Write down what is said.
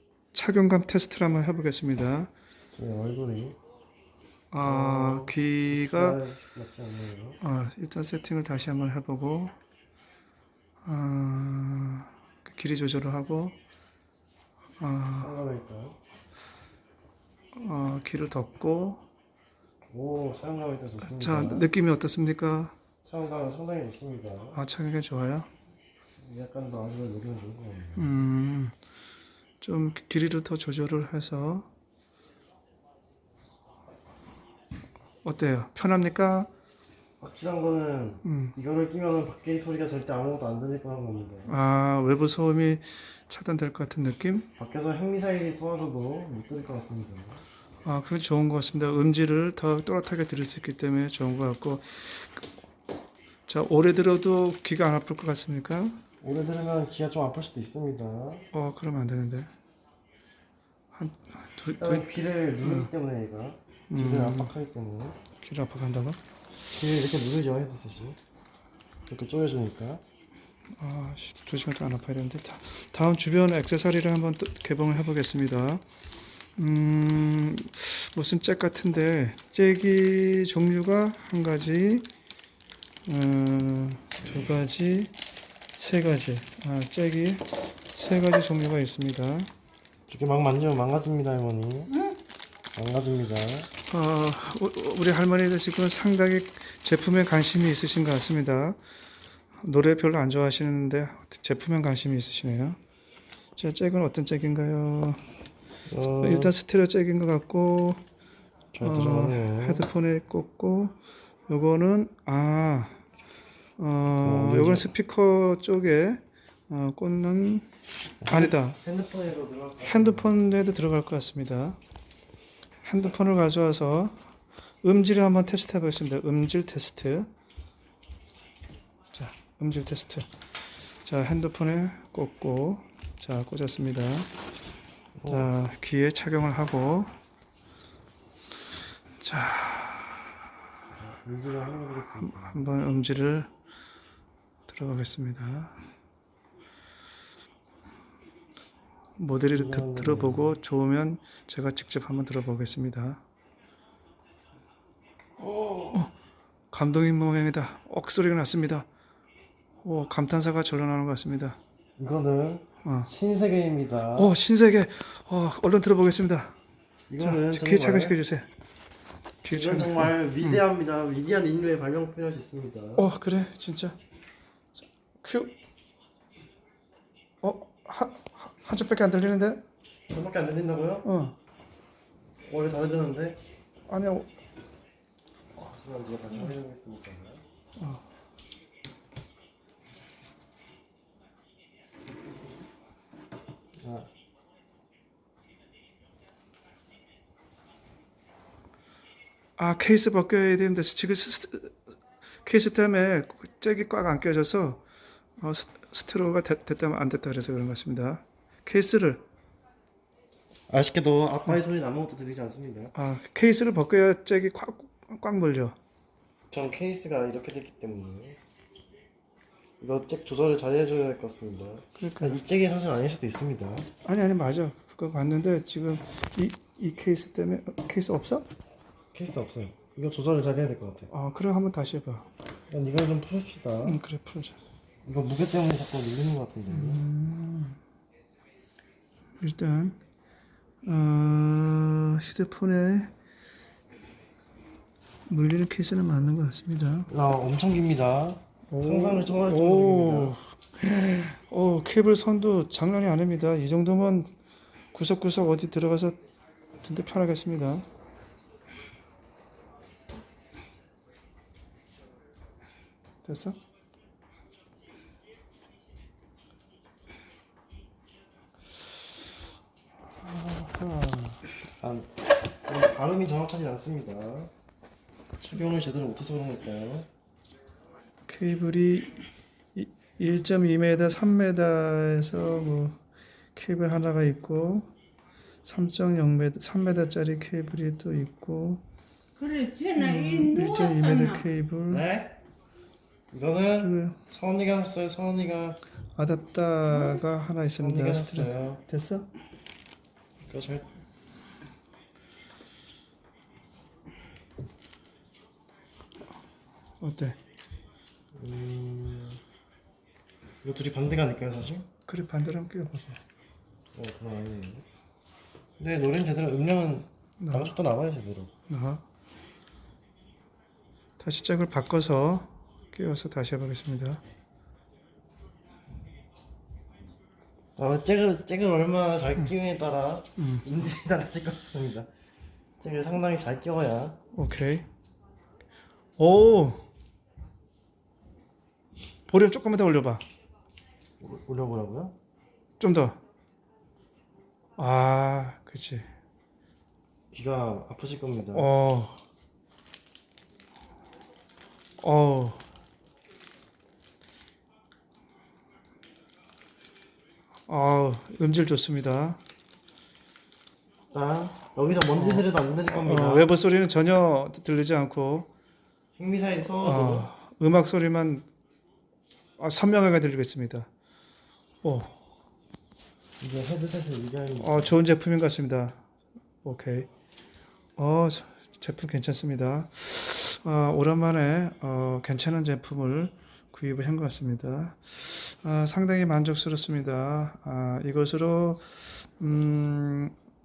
착용감 테스트를 한번 해보겠습니다. 제 얼굴이 아, 어, 귀가 잘 맞지 않네요. 아, 일단 세팅을 다시 한번 해보고 아, 그 길이 조절을 하고 아? 어, 귀를 덮고 오, 더 좋습니다. 자 느낌이 어떻습니까? 사용감은 상당히 좋습니다. 아, 착용이 좋아요. 약간 더 안으로 녹이면 좋을 것 같네요. 음, 좀 길이를 더 조절을 해서 어때요? 편합니까? 확실한 거는 음. 이거를 끼면 밖에 소리가 절대 아무것도 안 들릴 거라는 겁니다. 아 외부 소음이 차단될 것 같은 느낌? 밖에서 핵미사일이 쏘아줘도 못 들을 것 같습니다. 아 그건 좋은 것 같습니다. 음질을 더 또렷하게 들을 수 있기 때문에 좋은 것 같고 자 오래 들어도 귀가 안 아플 것 같습니까? 오래 들으면 귀가 좀 아플 수도 있습니다. 어 그러면 안 되는데 한두 일단 귀를 누르기 때문에 얘가 귀를 음. 압박하기 때문에 귀를 아파간다고? 귀를 이렇게 누르죠 헤드셋이 이렇게 조여주니까 아, 씨, 두 시간 동안 안 아파야 되는데 다, 다음 주변 액세서리를 한번 또 개봉을 해보겠습니다. 음, 무슨 잭 같은데 잭이 종류가 한 가지, 음, 두 가지, 세 가지. 아, 잭이 세 가지 종류가 있습니다. 이렇게 막 만지면 망가집니다 할머니 망가집니다 어, 우- 우리 할머니도 지금 상당히 제품에 관심이 있으신 것 같습니다. 노래 별로 안 좋아하시는데 제품에 관심이 있으시네요. 자, 잭은 어떤 잭인가요? 어, 일단 스테레오 잭인 것 같고 잘 어, 들어가네요 헤드폰에 꽂고 요거는 아, 어, 어, 요건. 스피커 쪽에 어, 꽂는 아니다. 핸드폰에도 들어갈 것 핸드폰에도 들어갈 것 같습니다. 핸드폰을 가져와서 음질을 한번 테스트 해보겠습니다. 음질 테스트. 자, 음질 테스트. 자, 핸드폰에 꽂고, 자, 꽂았습니다. 자, 귀에 착용을 하고, 자, 확인해보겠습니다 한번 음질을 들어가겠습니다. 모델이 드- 들어보고 좋으면 제가 직접 한번 들어보겠습니다. 어, 감동의 모양이다. 억소리가 났습니다. 오, 감탄사가 절로 나오는 것 같습니다. 이거는 어. 신세계입니다 오, 신세계. 어, 얼른 들어보겠습니다. 이거는 자, 귀에 착용시켜 주세요. 귀에 이건 착용. 정말 위대합니다 위대한 인류의 발명품이랄 수 있습니다 어, 그래, 진짜. 자, 큐. 어, 한, 한- 한쪽밖에 안 들리는데? 저밖에 안 들린다고요? 어, 원래 다 들리는데 아니야. 어, 그럼 제가 다시 확인해보겠습니다 자아 케이스 벗겨야 되는데 지금 스, 케이스 때문에 잭이 꽉 안 껴져서 어, 스, 스트로가 됐, 됐다면 안 됐다 그래서 그런 것 같습니다. 케이스를 아쉽게도 아빠의 소리는 아무것도 들리지 않습니다. 아 케이스를 벗겨야 잭이 꽉, 꽉 물려. 전 케이스가 이렇게 됐기 때문에 이거 잭 조절을 잘 해줘야 될것 같습니다. 그러니까 이 잭이 사실 아닐 수도 있습니다. 아니 아니 맞아. 그거 봤는데 지금 이, 이 케이스 때문에 어, 케이스 없어? 케이스 없어요. 이거 조절을 잘 해야 될 것 같아요. 아 그럼 한번 다시 해봐. 그럼 이걸 좀 풀읍시다. 응 그래 풀자. 이거 무게 때문에 자꾸 밀리는 것 같은데. 일단 어, 휴대폰에 물리는 케이스는 맞는 것 같습니다. 아 엄청 깁니다. 상상을 초월할 오, 정도입니다. 오, 케이블 선도 장난이 아닙니다. 이 정도면 구석구석 어디 들어가서 진짜 편하겠습니다. 됐어? 아하. 아, 발음이 정확하지 않습니다. 착용을 제대로 못해서 그런 걸까요? 케이블이 1.2m, 3m에서 뭐 케이블 하나가 있고 3.0m, 3m짜리 케이블이 또 있고 이 음, 누가 1.2m 샀나? 케이블 네? 이거는 그리고 서은이가 샀어요. 서은이가 아답터가 하나 있습니다. 정리가 됐어요. 됐어? 이거 잘 어때? 음... 이거 둘이 반대가 아닐까요 사실? 그래 반대로 한번 끼워봐봐. 어 그건 아니네요. 근데 노래는 제대로 음량은 나가셨다 나와요 제대로. 나 다시 짝을 바꿔서 끼워서 다시 해보겠습니다. 아 잭을 잭을 얼마나 잘 끼우냐에 따라 음. 인들이 달라질 것 같습니다. 잭을 상당히 잘 끼워야 오케이. 오. 볼륨 조금만 더 올려봐. 올- 올려보라고요. 좀 더. 아, 그치. 귀가 아프실 겁니다. 어. 어. 어, 음질 좋습니다. 일단 여기서 먼지 소리도 안 들릴 겁니다. 어, 외부 소리는 전혀 들리지 않고 핵미사일 터도 어, 음악 소리만 아, 선명하게 들리겠습니다. 오, 이게 헤드셋을 유지합니다. 어, 좋은 제품인 것 같습니다. 오케이. 어, 저- 제품 괜찮습니다. 아, 오랜만에 어, 괜찮은 제품을 구입을 한 것 같습니다. 아, 상당히 만족스럽습니다. 아, 이것으로 음,